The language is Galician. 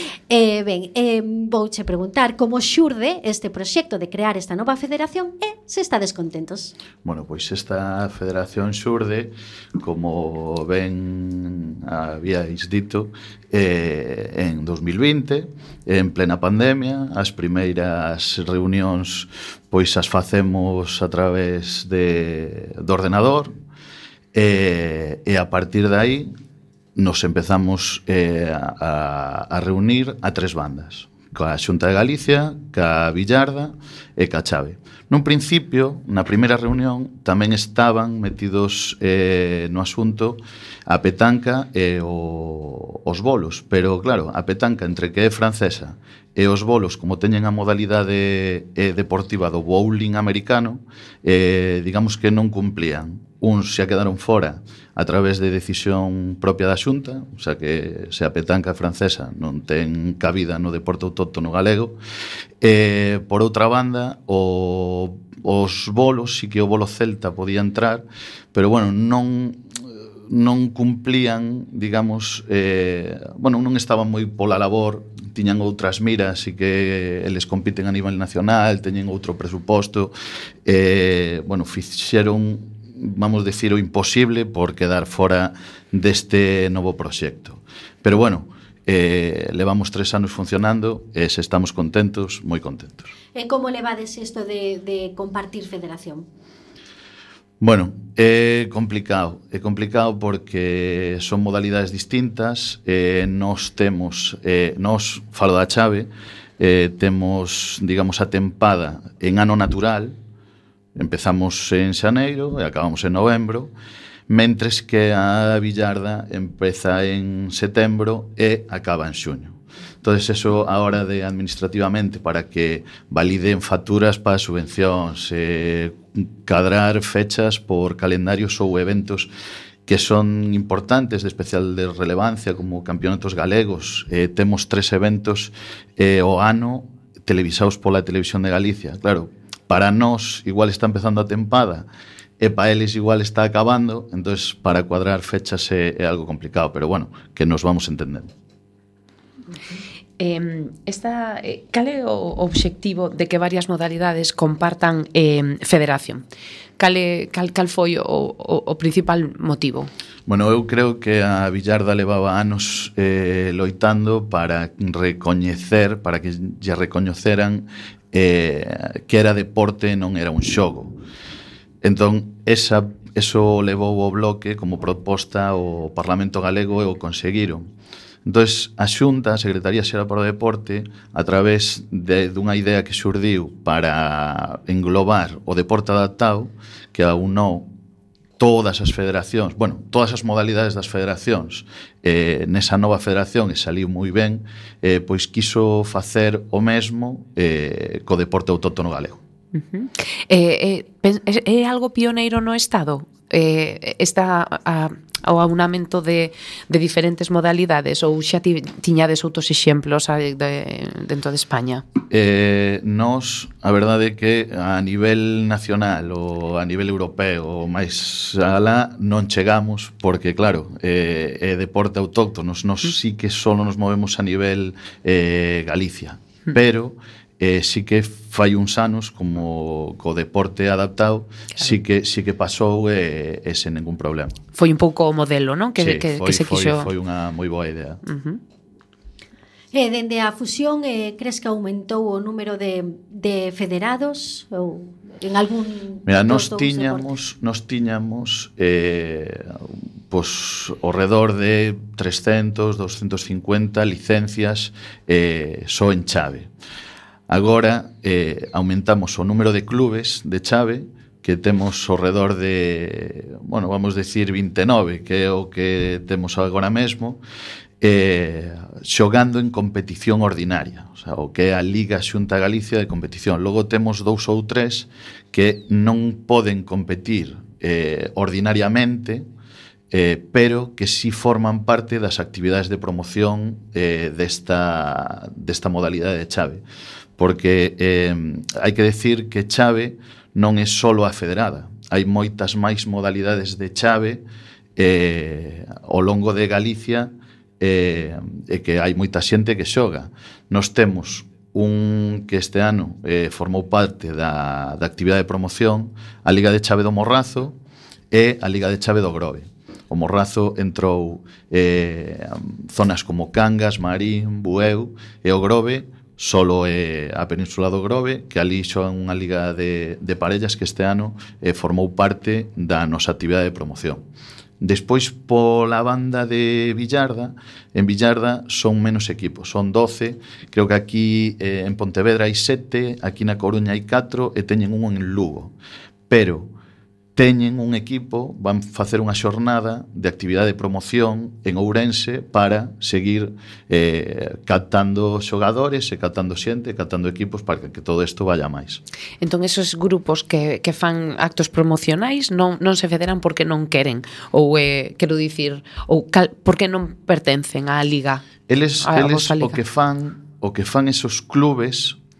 eh, ben, eh, vouche preguntar como xurde este proxecto de crear esta nova federación e se está descontentos. Bueno, pois esta federación xurde, como ben habíais dito, eh, en 2020, en plena pandemia, as primeiras reunións pois as facemos a través de, do ordenador, E, e a partir de aí nos empezamos eh, a, a reunir a tres bandas coa Xunta de Galicia, ca Villarda e ca Chave. Nun principio, na primeira reunión, tamén estaban metidos eh, no asunto a petanca e o, os bolos, pero claro, a petanca entre que é francesa e os bolos, como teñen a modalidade eh, deportiva do bowling americano, eh, digamos que non cumplían uns xa quedaron fora a través de decisión propia da Xunta, o sea que se a petanca francesa non ten cabida no deporte autóctono galego. E, por outra banda, o, os bolos, si que o bolo celta podía entrar, pero bueno, non non cumplían, digamos, eh, bueno, non estaban moi pola labor, tiñan outras miras e que eles compiten a nivel nacional, teñen outro presuposto, eh, bueno, fixeron vamos decir, o imposible por quedar fora deste novo proxecto. Pero bueno, Eh, levamos tres anos funcionando e se estamos contentos, moi contentos. E como levades isto de, de compartir federación? Bueno, é complicado, é complicado porque son modalidades distintas, eh, nos temos, eh, nos, falo da chave, eh, temos, digamos, a tempada en ano natural, Empezamos en xaneiro e acabamos en novembro, mentres que a billarda empeza en setembro e acaba en xuño. Entonces eso a hora de administrativamente para que validen facturas para subvencións, eh, cadrar fechas por calendarios ou eventos que son importantes de especial de relevancia como campeonatos galegos. Eh, temos tres eventos eh, o ano televisados pola Televisión de Galicia. Claro, para nós igual está empezando a tempada e para eles igual está acabando, entonces para cuadrar fechas é, é algo complicado, pero bueno, que nos vamos entendendo. Eh, esta, eh, cal é o obxectivo de que varias modalidades compartan eh, federación? Cal, é, cal, cal foi o, o, o principal motivo? Bueno, eu creo que a Villarda levaba anos eh, loitando para recoñecer, para que lle recoñeceran eh, que era deporte e non era un xogo. Entón, esa, eso levou o bloque como proposta ao Parlamento Galego e o conseguiron. Entón, a Xunta, a Secretaría Xeral para o Deporte, a través de, dunha idea que xurdiu para englobar o deporte adaptado, que aunou todas as federacións, bueno, todas as modalidades das federacións eh, nesa nova federación e saliu moi ben, eh, pois quiso facer o mesmo eh, co deporte autóctono galego. Uh -huh. eh, eh, eh, é algo pioneiro no Estado eh, esta a, ao aunamento de, de diferentes modalidades ou xa ti, tiñades outros exemplos eh, de, dentro de España? Eh, nos, a verdade é que a nivel nacional ou a nivel europeo ou máis alá non chegamos porque claro, eh, é deporte autóctonos, nos mm. sí que só nos movemos a nivel eh, Galicia, mm. pero eh, sí que fai uns anos como co deporte adaptado claro. sí que sí que pasou eh, e sen ningún problema. Foi un pouco o modelo, non? Que, sí, que, foi, que se quixo. Foi, foi unha moi boa idea. Uh -huh. E dende a fusión eh, crees que aumentou o número de, de federados ou en algún Mira, nos tiñamos, nos tiñamos eh, pois ao redor de 300, 250 licencias eh, só en chave. Agora eh, aumentamos o número de clubes de chave que temos ao redor de, bueno, vamos decir 29, que é o que temos agora mesmo, eh, xogando en competición ordinaria, o, sea, o que é a Liga Xunta Galicia de competición. Logo temos dous ou tres que non poden competir eh, ordinariamente, eh, pero que sí forman parte das actividades de promoción eh, desta, desta modalidade de chave porque eh, hai que decir que chave non é só a federada. Hai moitas máis modalidades de chave eh, ao longo de Galicia eh, e que hai moita xente que xoga. Nos temos un que este ano eh, formou parte da, da actividade de promoción a Liga de Chave do Morrazo e a Liga de Chave do Grove. O Morrazo entrou eh, zonas como Cangas, Marín, Bueu e o Grove solo é a Península do Grove, que ali xoan unha liga de, de parellas que este ano eh, formou parte da nosa actividade de promoción. Despois, pola banda de Villarda, en Villarda son menos equipos, son 12, creo que aquí eh, en Pontevedra hai 7, aquí na Coruña hai 4 e teñen un en Lugo. Pero teñen un equipo, van facer unha xornada de actividade de promoción en Ourense para seguir eh, captando xogadores e captando xente, captando equipos para que todo isto vaya máis. Entón, esos grupos que, que fan actos promocionais non, non se federan porque non queren ou, eh, quero dicir, ou cal, porque non pertencen á liga? Eles, a, eles a liga. o que fan o que fan esos clubes